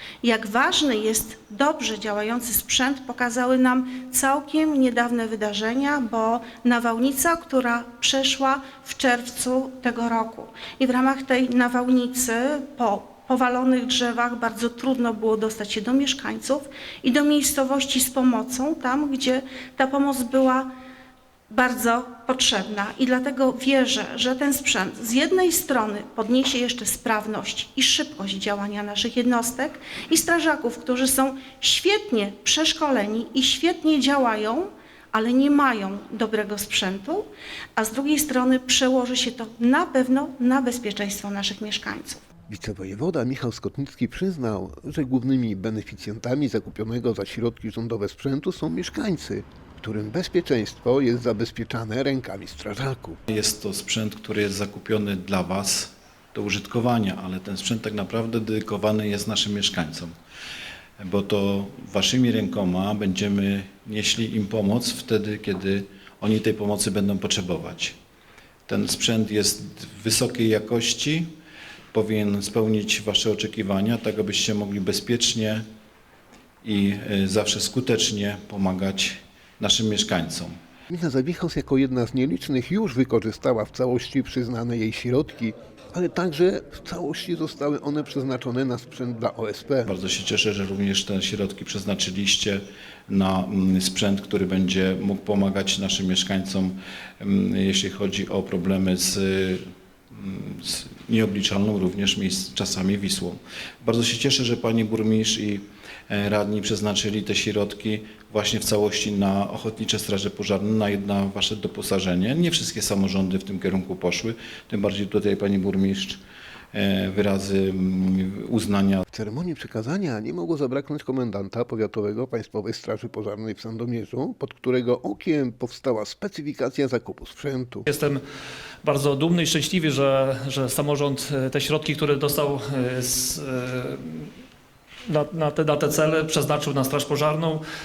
Jak ważny jest dobrze działający sprzęt, pokazały nam całkiem niedawne wydarzenia, bo nawałnica, która przeszła w czerwcu tego roku. I w ramach tej nawałnicy po powalonych drzewach bardzo trudno było dostać się do mieszkańców i do miejscowości z pomocą, tam gdzie ta pomoc była bardzo potrzebna i dlatego wierzę, że ten sprzęt z jednej strony podniesie jeszcze sprawność i szybkość działania naszych jednostek i strażaków, którzy są świetnie przeszkoleni i świetnie działają, ale nie mają dobrego sprzętu, a z drugiej strony przełoży się to na pewno na bezpieczeństwo naszych mieszkańców. Wicewojewoda Michał Skotnicki przyznał, że głównymi beneficjentami zakupionego za środki rządowe sprzętu są mieszkańcy, którym bezpieczeństwo jest zabezpieczane rękami strażaków. Jest to sprzęt, który jest zakupiony dla Was do użytkowania, ale ten sprzęt tak naprawdę dedykowany jest naszym mieszkańcom, bo to Waszymi rękoma będziemy nieśli im pomoc wtedy, kiedy oni tej pomocy będą potrzebować. Ten sprzęt jest wysokiej jakości, powinien spełnić Wasze oczekiwania, tak abyście mogli bezpiecznie i y, zawsze skutecznie pomagać naszym mieszkańcom. Gmina Zawichos jako jedna z nielicznych już wykorzystała w całości przyznane jej środki, ale także w całości zostały one przeznaczone na sprzęt dla OSP. Bardzo się cieszę, że również te środki przeznaczyliście na mm, sprzęt, który będzie mógł pomagać naszym mieszkańcom, mm, jeśli chodzi o problemy z, mm, z nieobliczalną również czasami Wisłą. Bardzo się cieszę, że Pani Burmistrz i e, radni przeznaczyli te środki właśnie w całości na Ochotnicze Straże Pożarne, na jedno Wasze doposażenie. Nie wszystkie samorządy w tym kierunku poszły, tym bardziej tutaj Pani Burmistrz wyrazy mm, uznania W ceremonii przekazania nie mogło zabraknąć komendanta powiatowego Państwowej Straży Pożarnej w Sandomierzu, pod którego okiem powstała specyfikacja zakupu sprzętu. Jestem bardzo dumny i szczęśliwy, że, że samorząd e, te środki, które dostał e, z, e, na, na, te, na te cele, przeznaczył na Straż Pożarną,